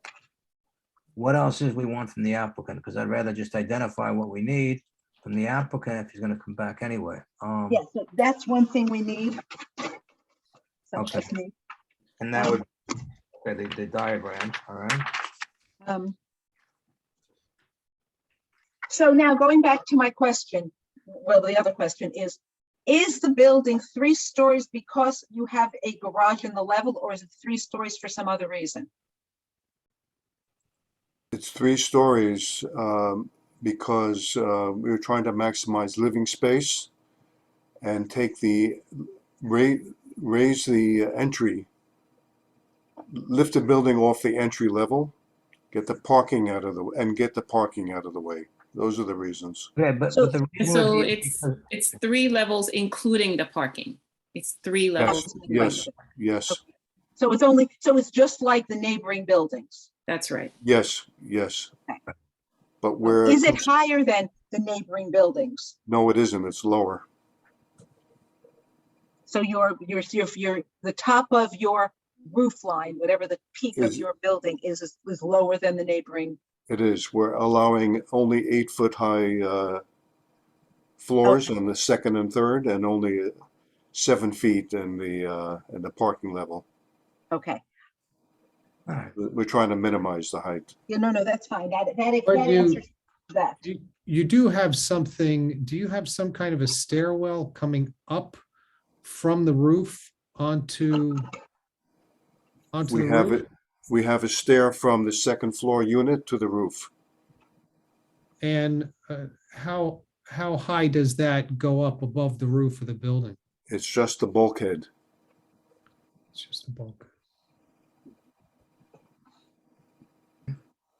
what else is we want from the applicant? Because I'd rather just identify what we need from the applicant if he's gonna come back anyway. Um, Yes, so that's one thing we need. So Okay. just need, and that would, okay, the, the diagram, all right? um, So now going back to my question, well, the other question is, is the building three stories because you have a garage in the level or is it three stories for some other reason? it's three stories um, because uh, we were trying to maximize living space and take the, ra- raise the entry, lift the building off the entry level, get the parking out of the, and get the parking out of the way. Those are the reasons. Yeah, but, So- but the. reason would So be it's, because- it's three levels, including the parking. It's three levels. Yes, yes, Oh. So it's only, so it's just like the neighboring buildings. That's right. yes, yes. Okay. But where, Is it higher than the neighboring buildings? no, it isn't, it's lower. So your, your, your, your, the top of your roof line, whatever the peak of Is- your building is, is is lower than the neighboring. It is. We're allowing only eight foot high uh, floors on the second and third and only uh, seven feet in the, uh, in the parking level. Okay, all right. We- We're trying to minimize the height. yeah, no, no, that's fine. That, that, But that you- answers that. You, you do have something, do you have some kind of a stairwell coming up from the roof onto? Onto We the have roof? it, we have a stair from the second floor unit to the roof. And uh, how, how high does that go up above the roof of the building? It's just the bulkhead. It's just a bulk.